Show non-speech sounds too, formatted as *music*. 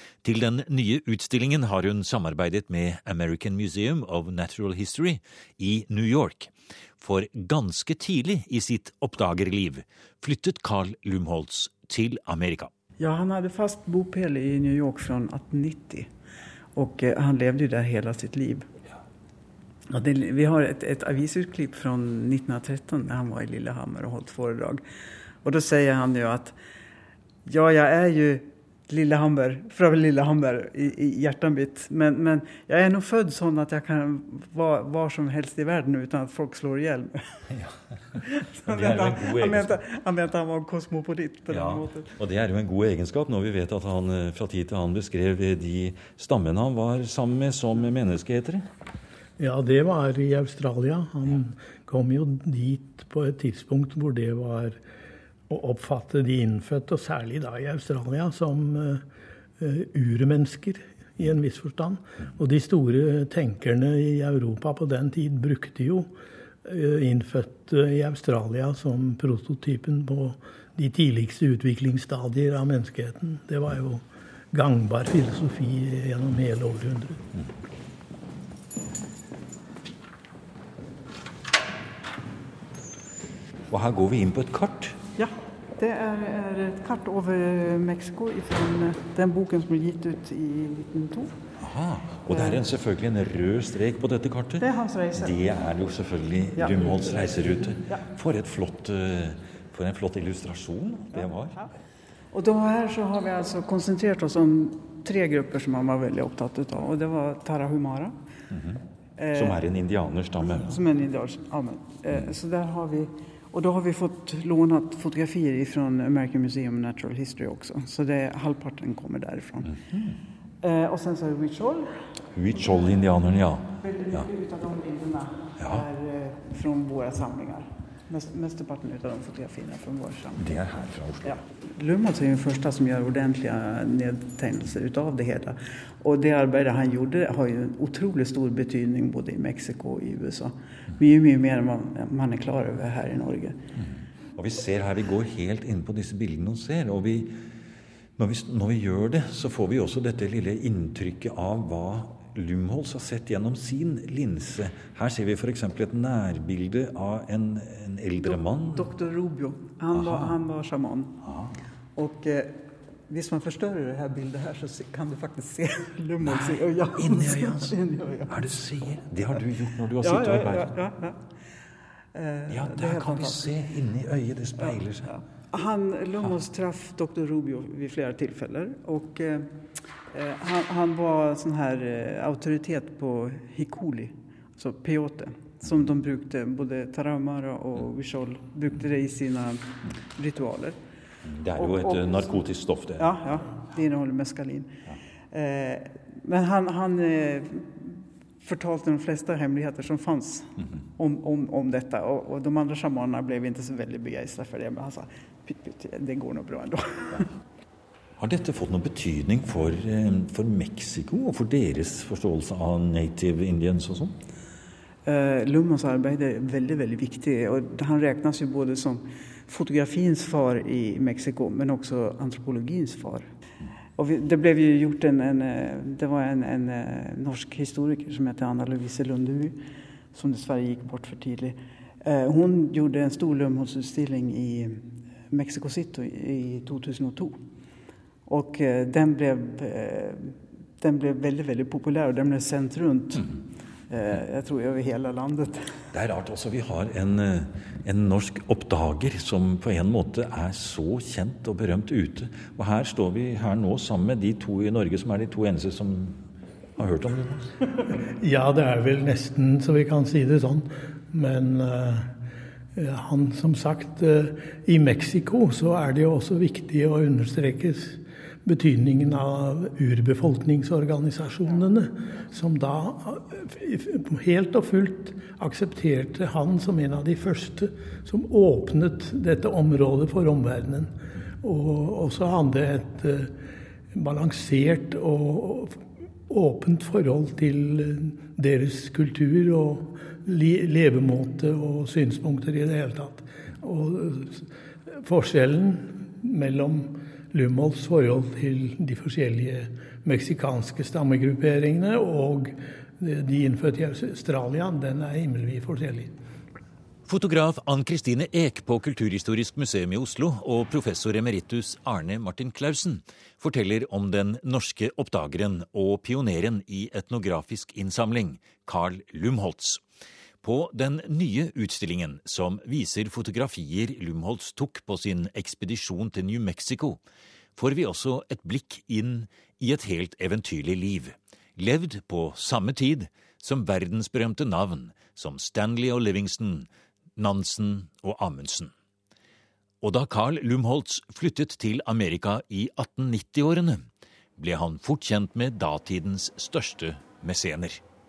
Til den nye utstillingen har hun samarbeidet med American Museum of Natural History i New York. For ganske tidlig i sitt oppdagerliv flyttet Carl Lumholtz til Amerika. Ja, han hadde fast bopel i New York fra 1890. Och eh, han levde ju där hela sitt liv. Det, vi har ett, ett avisutklipp från 1913 när han var i Lillehammer och holdt föredrag. Och då säger han ju att ja, jag är ju Lillehammer, fra Lillehammer i, i hjertet mitt. Men, men, jeg er nå født sånn at jeg kan være hvor som helst i verden uten at folk slår i hjel. Ja. *laughs* han, mente, han, mente, han var kosmopolitt på ja. den måten. Og det er jo en god egenskap når vi vet at han eh, fra tid til annen beskrev de stammene han var sammen med som menneskeetere. Ja, det var i Australia. Han kom jo dit på et tidspunkt hvor det var å oppfatte de innfødte, og særlig da i Australia, som uh, urmennesker i en viss forstand. Og de store tenkerne i Europa på den tid brukte jo uh, innfødte i Australia som prototypen på de tidligste utviklingsstadier av menneskeheten. Det var jo gangbar filosofi gjennom hele århundret. Og her går vi inn på et kart. Ja. Det er, er et kart over Mexico fra den boken som ble gitt ut i 1902. Aha. Og det er en, selvfølgelig en rød strek på dette kartet. Det er hans reise. Det er jo selvfølgelig ja. Lumholds reiserute. Ja. For, flott, eh, for, en flott illustrasjon det var. Ja. Og da her så har vi altså konsentrert oss om tre grupper som han var veldig opptatt av. Og det var Tarahumara. Mm -hmm. Som er en indianerstamme. Som er en indianerstamme. Mm. så der har vi og da har vi fått lånat fotografier fra American Museum of Natural History også. Så det, halvparten kommer derifrån. Mm -hmm. eh, och sen så är det Huichol. Huichol-indianerne, ja. Väldigt mycket ja. av de bilderna ja. är eh, från våra samlingar. Mest, ut av de fotografierna fra vår samling. Det er her fra Oslo? Ja. Lumholt er den første som gjør ordentlige nedtegnelser ut av det hele. Og det arbeidet han gjorde, har jo en utrolig stor betydning både i Mexico og i USA. Mye mye mer enn man er klar over her i Norge. Mm. Og Vi ser her, vi går helt inn på disse bildene og ser. og vi, når, vi, når vi gjør det, så får vi også dette lille inntrykket av hva Lumholtz har sett gjennom sin linse. Her ser vi f.eks. et nærbilde av en, en eldre mann. Doktor Rubio. Han var, han var sjaman. Og eh, hvis man forstørrer det her bildet her, så kan du faktisk se *laughs* Lumholz i øya. *laughs* Inni øya. Hva er det du sier? Det har du gjort når du har sittet og arbeidet? Ja, ja, ja. Eh, ja, der kan vi se inni øyet. Det speiler seg. Han, Lumholz traff doktor Rubio ved flere tilfeller. og... Eh, han, han, var sånn her eh, autoritet på hikuli, altså peyote, som de brukte, både taramara og Wishol brukte det i sine ritualer. Det er jo et og, og, narkotisk stoff, det. Ja, ja, det inneholder meskalin. Ja. Eh, men han, han eh, fortalte de fleste hemmeligheter som fantes mm -hmm. om, om, om, dette. Og, og de andre sjamanene ble ikke så veldig begeistret for det, men han sa det går nå bra ändå. Har dette fått noen betydning for, eh, for Mexico og for deres forståelse av native indians og sånn? Uh, Lummas arbeid er veldig veldig viktig. og Han regnes jo både som fotografiens far i Mexico, men også antropologiens far. Og det ble jo gjort en, en, eh, det var en, en, norsk historiker som heter Anna Lovise Lundeby, som dessverre gikk bort for tidlig. Uh, hun gjorde en stor Lumholtz-utstilling i Mexico City i 2002. Och eh, den ble, eh, den ble, veldig veldig populær, og den ble sendt rundt. Mm. Eh, jeg tror over hele landet. Det er rart også. Vi har en, en, norsk oppdager som på en måte er så kjent og berømt ute. Og her står vi her nå sammen med de to i Norge som er de to eneste som har hørt om det. *laughs* ja, det er vel nesten så vi kan si det sånn. Men uh, han, som sagt, uh, i Mexico så er det jo også viktig å understrekes betydningen av urbefolkningsorganisasjonene, som da helt og fullt aksepterte han som en av de første som åpnet dette området for omverdenen. Og også hadde et eh, balansert og åpent forhold til eh, deres kultur og levemåte og synspunkter i det hele tatt. Og eh, forskjellen mellom Lumholts forhold til de forskjellige meksikanske stammegrupperingene og de innfødte i Australia, den er himmelvid forskjellig. Fotograf Ann Kristine Eek på Kulturhistorisk museum i Oslo og professor emeritus Arne Martin Clausen forteller om den norske oppdageren og pioneren i etnografisk innsamling, Carl Lumholtz. På den nye utstillingen, som viser fotografier Lumholtz tok på sin ekspedisjon til New Mexico, får vi også et blikk inn i et helt eventyrlig liv, levd på samme tid som verdensberømte navn som Stanley og Livingston, Nansen og Amundsen. Og da Carl Lumholtz flyttet til Amerika i 1890-årene, ble han fort kjent med datidens største mesener.